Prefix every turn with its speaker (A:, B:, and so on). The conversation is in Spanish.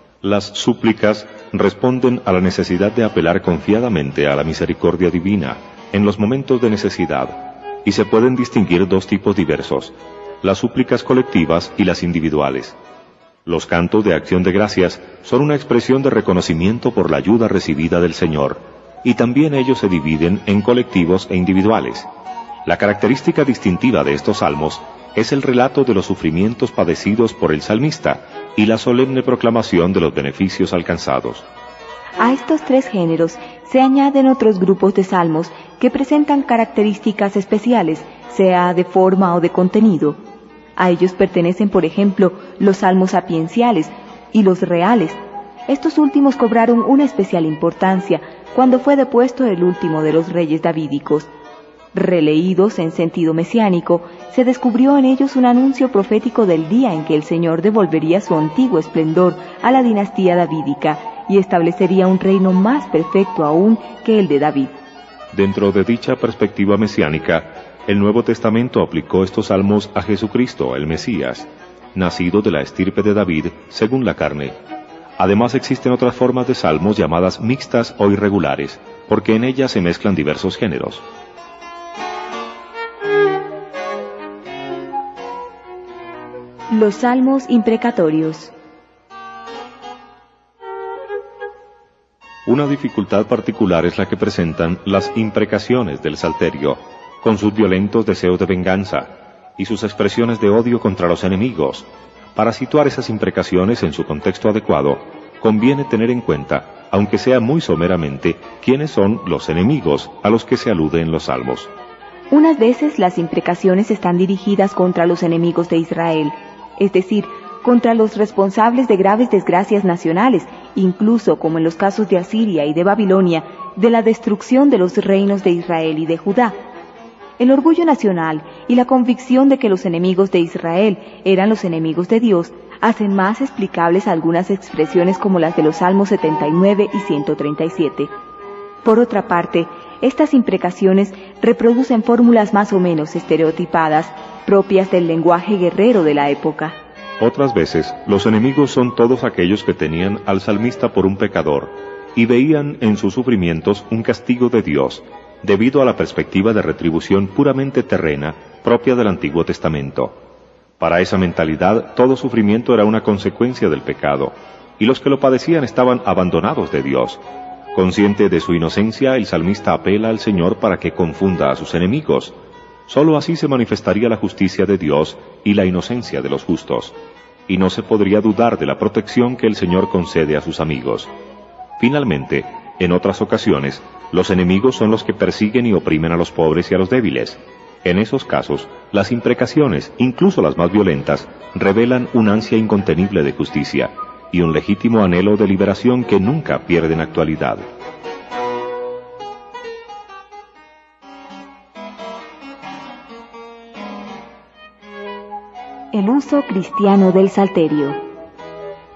A: Las súplicas responden a la necesidad de apelar confiadamente a la misericordia divina en los momentos de necesidad, y se pueden distinguir dos tipos diversos, las súplicas colectivas y las individuales. Los cantos de acción de gracias son una expresión de reconocimiento por la ayuda recibida del Señor, y también ellos se dividen en colectivos e individuales. La característica distintiva de estos salmos es el relato de los sufrimientos padecidos por el salmista y la solemne proclamación de los beneficios alcanzados.
B: A estos tres géneros se añaden otros grupos de salmos que presentan características especiales, sea de forma o de contenido. A ellos pertenecen, por ejemplo, los salmos sapienciales y los reales. Estos últimos cobraron una especial importancia cuando fue depuesto el último de los reyes davídicos. Releídos en sentido mesiánico, se descubrió en ellos un anuncio profético del día en que el Señor devolvería su antiguo esplendor a la dinastía davídica y establecería un reino más perfecto aún que el de David.
A: Dentro de dicha perspectiva mesiánica, el Nuevo Testamento aplicó estos salmos a Jesucristo, el Mesías, nacido de la estirpe de David, según la carne. Además existen otras formas de salmos llamadas mixtas o irregulares, porque en ellas se mezclan diversos géneros.
B: Los salmos imprecatorios.
A: Una dificultad particular es la que presentan las imprecaciones del Salterio, con sus violentos deseos de venganza y sus expresiones de odio contra los enemigos. Para situar esas imprecaciones en su contexto adecuado, conviene tener en cuenta, aunque sea muy someramente, quiénes son los enemigos a los que se alude en los salmos.
B: Unas veces las imprecaciones están dirigidas contra los enemigos de Israel, es decir, contra los responsables de graves desgracias nacionales, incluso como en los casos de Asiria y de Babilonia, de la destrucción de los reinos de Israel y de Judá. El orgullo nacional y la convicción de que los enemigos de Israel eran los enemigos de Dios hacen más explicables algunas expresiones como las de los Salmos 79 y 137. Por otra parte, estas imprecaciones reproducen fórmulas más o menos estereotipadas propias del lenguaje guerrero de la época.
A: Otras veces, los enemigos son todos aquellos que tenían al salmista por un pecador y veían en sus sufrimientos un castigo de Dios, debido a la perspectiva de retribución puramente terrena propia del Antiguo Testamento. Para esa mentalidad, todo sufrimiento era una consecuencia del pecado, y los que lo padecían estaban abandonados de Dios. Consciente de su inocencia, el salmista apela al Señor para que confunda a sus enemigos, Solo así se manifestaría la justicia de Dios y la inocencia de los justos, y no se podría dudar de la protección que el Señor concede a sus amigos. Finalmente, en otras ocasiones, los enemigos son los que persiguen y oprimen a los pobres y a los débiles. En esos casos, las imprecaciones, incluso las más violentas, revelan una ansia incontenible de justicia y un legítimo anhelo de liberación que nunca pierden actualidad.
B: El uso cristiano del Salterio.